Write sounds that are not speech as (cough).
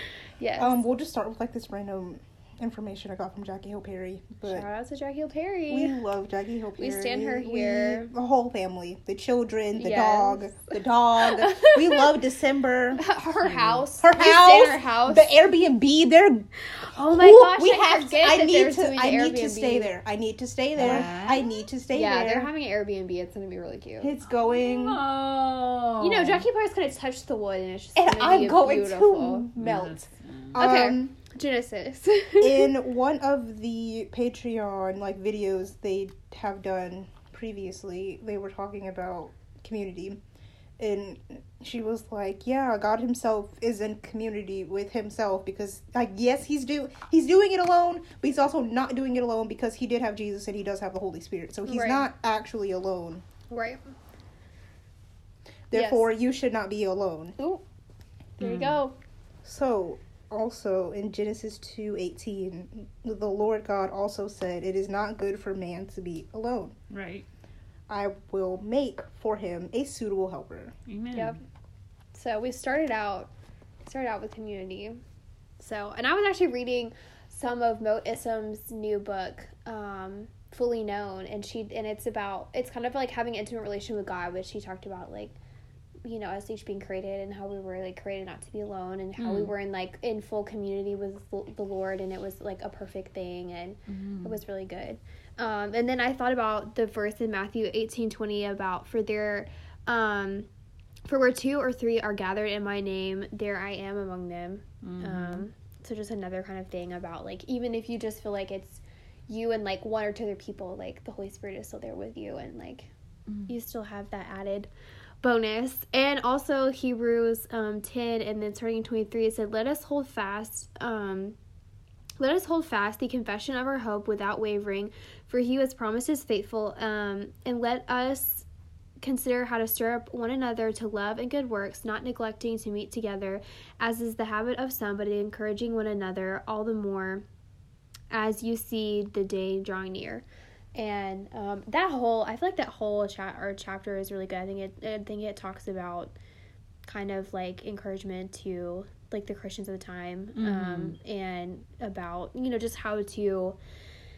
Yes. Um, we'll just start with like this random information I got from Jackie Hill Perry, but Shout out to Jackie Hill Perry. We love Jackie Hill We Perry. stand her We- here. the whole family, the children, the Yes. dog, the dog. (laughs) we love December. her house. Her We stay in house, Her house. The Airbnb. They're oh my Ooh, gosh. we I have. To, forget I that need they're to. doing I the need to Airbnb. stay there. I need to stay there. Wow. I need to stay Yeah, there. they're having an Airbnb. It's gonna be really cute. it's going, Oh. You know, Jackie Perry's gonna touch the wood, and it's just and gonna be I'm going beautiful. to melt. Okay. Um, Genesis. in one of the Patreon like videos they have done previously, they were talking about community. And she was like, "Yeah, God Himself is in community with Himself because, like, yes, He's do He's doing it alone, but He's also not doing it alone because He did have Jesus and He does have the Holy Spirit, so He's Right. not actually alone. (laughs) right. Yes. Therefore, you should not be alone." Ooh. There you Mm. go. So also in Genesis 2:18 the Lord God also said it is not good for man to be alone. Right. I will make for him a suitable helper. Amen. Yep. So we started out started out with community. So and I was actually reading some of Mo Ism's new book, um, Fully Known, and she and it's about it's kind of like having an intimate relation with God, which she talked about like you know, us each being created and how we were like created not to be alone and how we Mm. were in like in full community with l- the Lord and it was like a perfect thing and Mhm. it was really good. Um, and then I thought about the verse in Matthew eighteen twenty about for their, um, for where two or three are gathered in my name, there I am among them. Um, so just another kind of thing about like even if you just feel like it's you and like one or two other people, like the Holy Spirit is still there with you and like you still have that added bonus. And also Hebrews um, ten and then starting in twenty three it said, Let us hold fast um let us hold fast the confession of our hope without wavering, for he who has promised is faithful. Um, and let us consider how to stir up one another to love and good works, not neglecting to meet together, as is the habit of some, but encouraging one another all the more as you see the day drawing near. And um, that whole, I feel like that whole chat or chapter is really good. I think it, I think it talks about kind of like encouragement to like the Christians of the time, um, and about you know just how to,